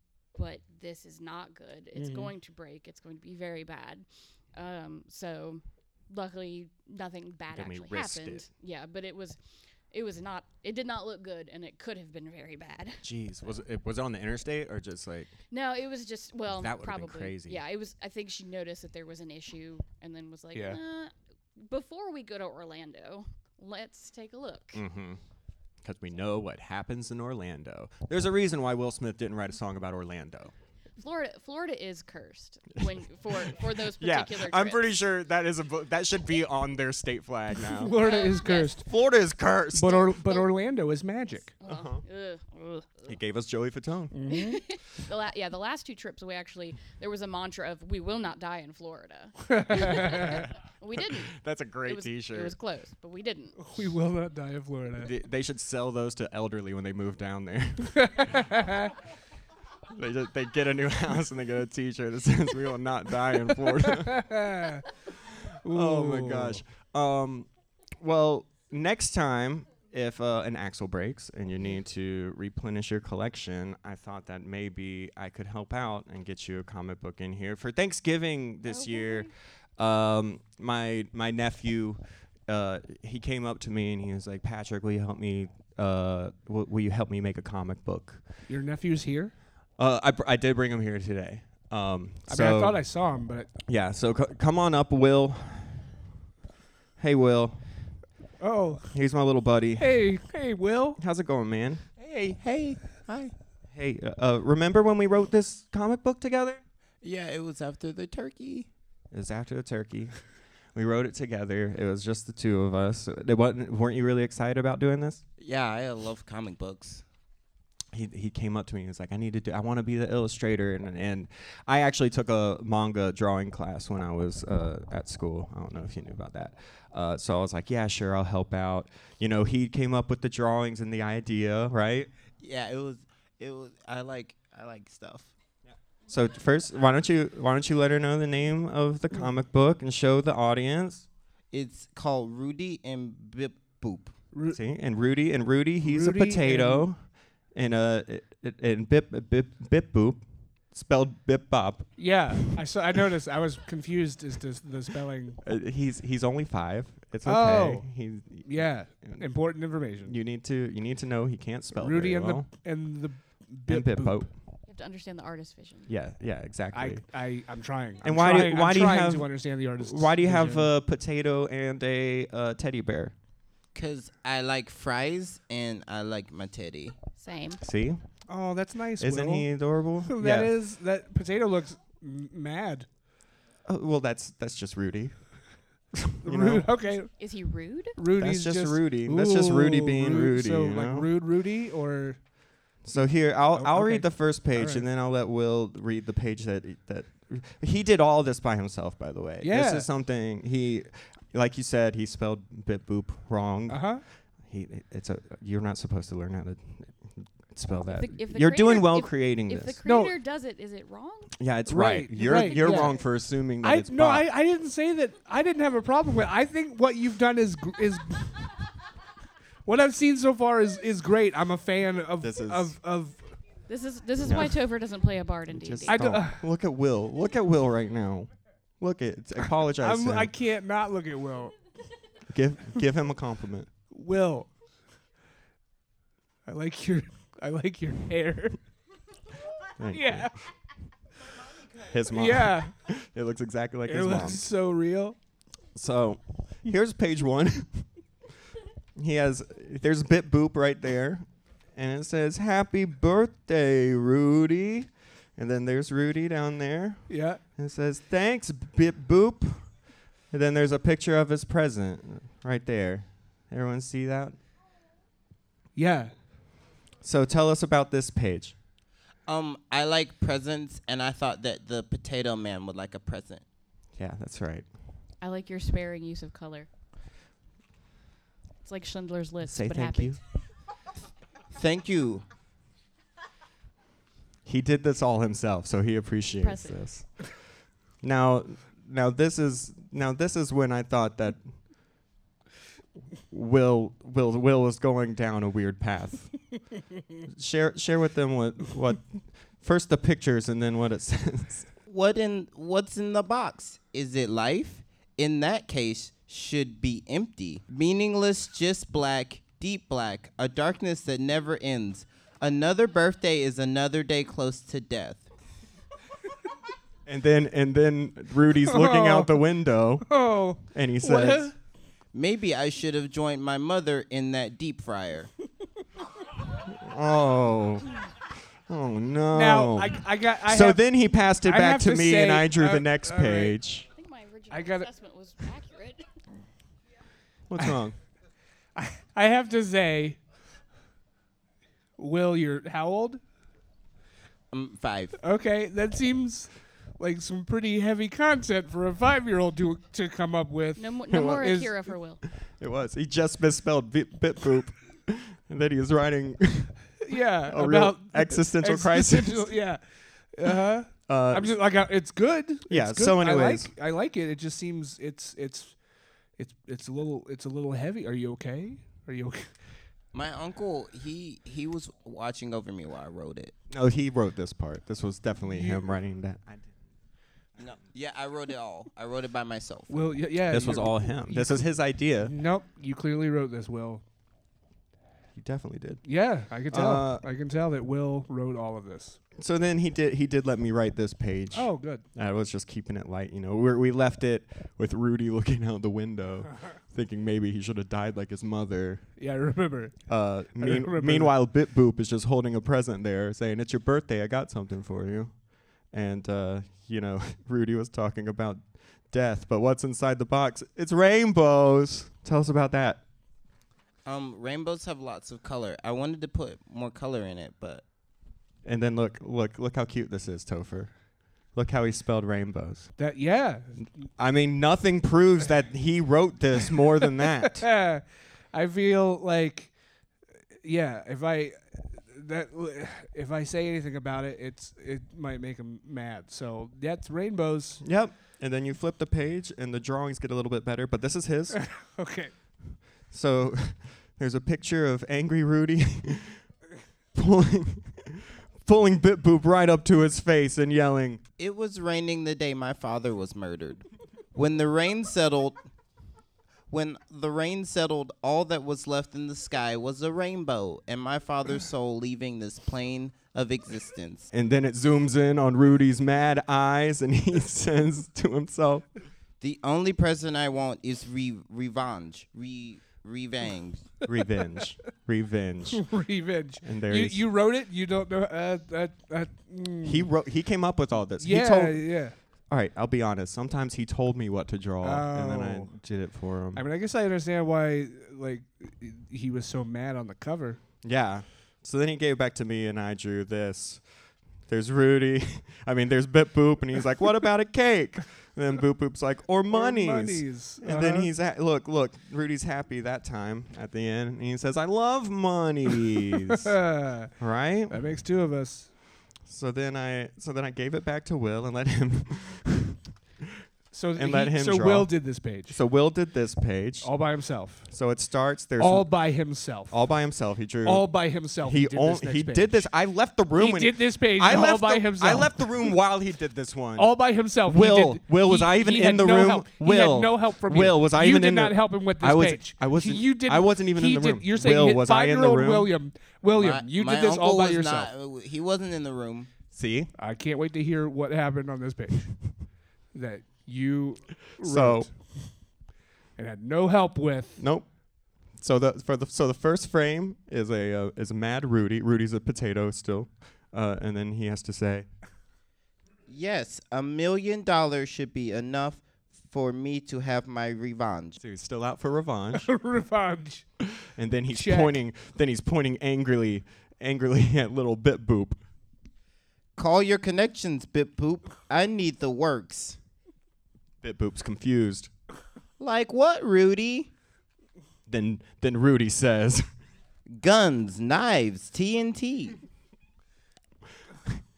But this is not good. It's going to break. It's going to be very bad. Um, so, luckily, nothing bad Then we actually risked happened. it. Yeah, but it was, it was not. It did not look good, and it could have been very bad. Jeez, was it was it on the interstate or just like No, it was just well, That would've been probably crazy. Yeah, it was. I think she noticed that there was an issue, and then was like, Yeah. "Uh, "Before we go to Orlando, let's take a look." Mm. because we know what happens in Orlando? There's a reason why Will Smith didn't write a song about Orlando. Florida, Florida is cursed when for for those Yeah, particular. I'm trips. pretty sure that is a bo- that should be on their state flag now. Florida Uh, is yes. cursed, Florida is cursed. but or, but Orlando is magic. Oh, ugh, Uh-huh. ugh, ugh. he gave us Joey Fatone. The la- yeah, the last two trips we actually there was a mantra of "We will not die in Florida." we didn't. That's a It great was, T-shirt. it was close, but we didn't. We will not die in Florida. They, they should sell those to elderly when they move down there. they just, they get a new house and they get a T-shirt that says "We will not die in Florida." oh my Ooh. gosh. Um, well, next time if uh, an axle breaks and you need to replenish your collection, I thought that maybe I could help out and get you a comic book in here for Thanksgiving this year. Um, my my nephew uh, he came up to me and he was like, Patrick, will you help me? Uh, w- will you help me make a comic book? Your nephew's here. Uh, I, br- I did bring him here today. Um, I so, mean, I thought I saw him, but Yeah, so c- come on up, Will. Hey, Will. oh, He's my little buddy. hey, hey, Will. How's it going, man? Hey, hey, hi. Hey, uh, uh, remember when we wrote this comic book together? Yeah, it was after the turkey. It was after the turkey. We wrote it together. It was just the two of us. It wasn't, weren't you really excited about doing this? Yeah, I love comic books. He, he came up to me and was like, I need to do, I want to be the illustrator. And, and I actually took a manga drawing class when I was uh, at school. I don't know if you knew about that. Uh, so I was like, yeah, sure, I'll help out. You know, he came up with the drawings and the idea, right? Yeah, it was. It was. I like. I like stuff. So first, why don't you why don't you let her know the name of the comic book and show the audience? It's called Rudy and Bip Boop. See, and Rudy and Rudy, he's Mm. Rudy a potato, and, uh, it- it- and Bip Bip Bip Boop, spelled Bip Bop. Yeah, I saw. I noticed. I was confused as to the spelling. Uh, he's he's only five. It's okay. Oh. He's, Yeah, important information. you need to you need to know he can't spell Rudy very and well. the and the and Bip Boop. You have to understand the artist vision. Yeah, yeah, I exactly. I I'm trying. I'm And why do- trying- I'm why do you trying have- to understand the artist? why do you have uh, a potato and a uh, teddy bear? Cause I like fries and I like my teddy. Same. See, oh, that's nice. isn't Will. he adorable? That is that potato looks m- mad. Uh, well, that's that's just Rudy. You Rude- know? Okay, Is he rude? Rudy's just Rudy. That's just Rudy Ooh, being rude. Rudy, So you like know? rude Rudy or So here, I'll Oh, I'll okay. read the first page right. and then I'll let Will read the page that that he did all this by himself. By the way, this Yeah. is something he, like you said, he spelled bit boop wrong. uh huh. He it's a you're not supposed to learn how to spell that. the- if the you're doing creator- well if- creating If the this. No. creator does it, is it wrong? yeah, it's Right, right. You're right, you're yeah. wrong for assuming that I it's no, Bob. I, I didn't say that. I didn't have a problem with. I think what you've done is gr- is what I've seen so far is is great. I'm a fan of This is- of of. This is this is why Tover doesn't play a bard in D&D. Just I d- don't. look at Will. Look at Will right now. Look at apologize. I'm, to him. I can't not look at Will. give give him a compliment. Will, I like your I like your hair. Thank you. Yeah, His mom. yeah. It looks exactly like it his looks mom. so real. So here's page one. he has there's bit boop right there. And it says, Happy birthday, Rudy. And then there's Rudy down there. Yeah. And it says, Thanks, bit boop. And then there's a picture of his present right there. Everyone see that? Yeah. So tell us about this page. Um, I like presents, and I thought that the potato man would like a present. Yeah, that's right. I like your sparing use of color. It's like Schindler's List, Say but thank happy. you. Thank you. He did this all himself, so he appreciates Impressive. this. Now, now this is now this is when I thought that Will Will Will was going down a weird path. share share with them what what first the pictures and then what it says. What in what's in the box? Is it life? In that case, should be empty. Meaningless, just black, deep black, a darkness that never ends. Another birthday is another day close to death. And then and then Rudy's looking out the window Oh. and he says, Maybe I should have joined my mother in that deep fryer. "Oh, oh no." Now I, I got. I so have, then he passed it I back have to, to me, say- and I drew uh, the next all right. page. I think my original I gotta- assessment was accurate. What's wrong? I have to say, Will, you're how old? Um, five. Okay, that seems like some pretty heavy content for a five-year-old to to come up with. No, mo- no Well, more is- Akira for Will. It was. He just misspelled bit, bit poop. and then he was writing Yeah, a about real existential crisis. existential- Yeah. Uh-huh. Uh, I'm just like uh, it's good. It's Yeah, good. so I anyways. like, I like it. It just seems it's it's it's it's a little it's a little heavy. Are you okay? Are you okay? My uncle, he he was watching over me while I wrote it. no, Oh, he wrote this part. This was definitely him writing that. No, yeah, I wrote it all. I wrote it by myself. Will, y- yeah. This was you're- all him. This is his idea. Nope, you clearly wrote this, Will. You definitely did. Yeah, I can tell. Uh, I can tell that Will wrote all of this. So then he did. He did let me write this page. Oh, good. I was just keeping it light, you know. We're, we left it with Rudy looking out the window, thinking maybe he should have died like his mother. Yeah, I remember. Uh, mean, remember that. meanwhile, Bit Boop is just holding a present there, saying, "It's your birthday. I got something for you." And uh, you know, Rudy was talking about death, but what's inside the box? It's rainbows. Tell us about that. Um, rainbows have lots of color. I wanted to put more color in it, but And then look, look, look how cute this is, Topher. Look how he spelled rainbows. That yeah. I mean, nothing proves that he wrote this more than that. Yeah. I feel like yeah, if I that if I say anything about it, it's it might make him mad. So that's rainbows. Yep. And then you flip the page, and the drawings get a little bit better. But this is his. Okay. so there's a picture of angry Rudy pulling pulling Bit Boop right up to his face and yelling. It was raining the day my father was murdered. When the rain settled, when the rain settled, all that was left in the sky was a rainbow and my father's soul leaving this plane of existence. And then it zooms in on Rudy's mad eyes, and he says to himself, The only present I want is re- revenge, re- revenge. "Revenge, revenge." Revenge. And there you, he's- you wrote it. You don't know. Uh, uh, uh, mm. He wrote. He came up with all this. Yeah. He told, yeah. all right, I'll be honest. Sometimes he told me what to draw, and then I Oh. did it for him. I mean, I guess I understand why like he was so mad on the cover. Yeah. So then he gave it back to me, and I drew this. There's Rudy. I mean, there's Bit Boop, and he's like, "What about a cake?" And then Boop Boop's like, "Or monies." monies, And then uh-huh. he's at, look, look. Rudy's happy that time at the end, and he says, "I love monies." Uh, right. that makes two of us. So then I, so then I gave it back to Will and let him. So And let him So draw. Will did this page so Will did this page. all by himself. So it starts. There's All by himself. all by himself. He drew. All by himself. he did on- this next he page. did this. I left the room. He when did this page I all left by the, himself. I left the room while he did this one. all by himself. He Will, did- Will, was he- I even he had in the no room? help. he Will, had no help from you. Will, was I you even did in the- not help him with this I was- page. I wasn't- You did. I wasn't even in he the did- room. You're saying Will, hit was I in the five-year-old room? William, William, My- you my did this all uncle by was yourself. not- he wasn't in the room. See, I can't wait to hear what happened on this page that you wrote so and had no help with. nope. So the for the so the first frame is a uh, is Mad Rudy. Rudy's a potato still, uh, and then he has to say, Yes, a million dollars should be enough for me to have my revenge. so he's still out for revenge, Revenge. and then he's Check. pointing, then he's pointing angrily, angrily at little Bit Boop. Call your connections, Bit Poop. I need the works. Bit Boop's confused. Like what, Rudy? Then then Rudy says, Guns, knives, TNT.